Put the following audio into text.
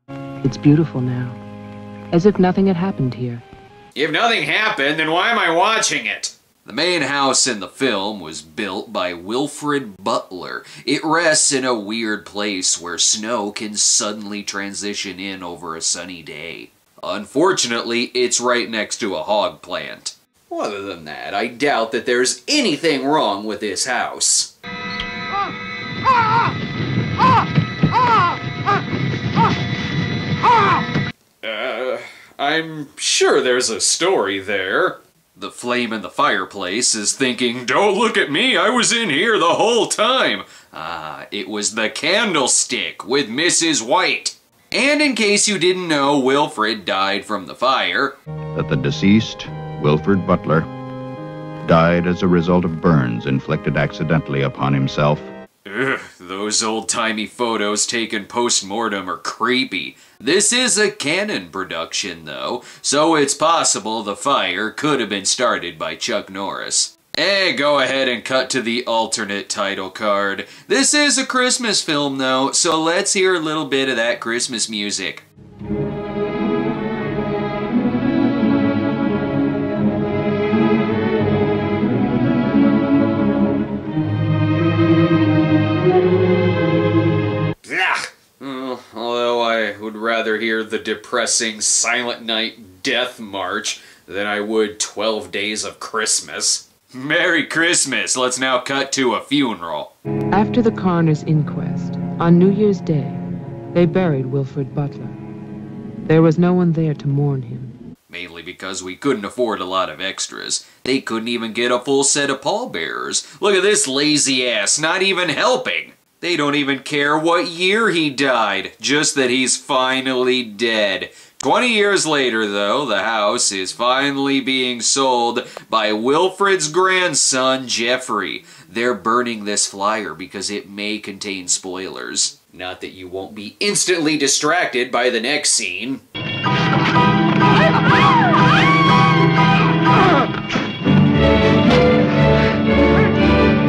It's beautiful now, as if nothing had happened here. If nothing happened, then why am I watching it? The main house in the film was built by Wilfred Butler. It rests in a weird place where snow can suddenly transition in over a sunny day. Unfortunately, it's right next to a hog plant. Other than that, I doubt that there's anything wrong with this house. Uh, I'm sure there's a story there. The flame in the fireplace is thinking, Don't look at me, I was in here the whole time. Ah, it was the candlestick with Mrs. White. And in case you didn't know, Wilfred died from the fire. That the deceased, Wilfred Butler, died as a result of burns inflicted accidentally upon himself Ugh, those old-timey photos taken post-mortem are creepy. This is a Cannon production, though, so it's possible the fire could have been started by Chuck Norris. Hey, go ahead and cut to the alternate title card. This is a Christmas film, though, so let's hear a little bit of that Christmas music. Rather the depressing Silent Night Death March than I would 12 Days of Christmas. Merry Christmas! Let's now cut to a funeral. After the coroner's inquest, on New Year's Day, they buried Wilfred Butler. There was no one there to mourn him. Mainly because we couldn't afford a lot of extras. They couldn't even get a full set of pallbearers. Look at this lazy ass, not even helping! They don't even care what year he died, just that he's finally dead. 20 years later, though, the house is finally being sold by Wilfred's grandson, Jeffrey. They're burning this flyer because it may contain spoilers. Not that you won't be instantly distracted by the next scene.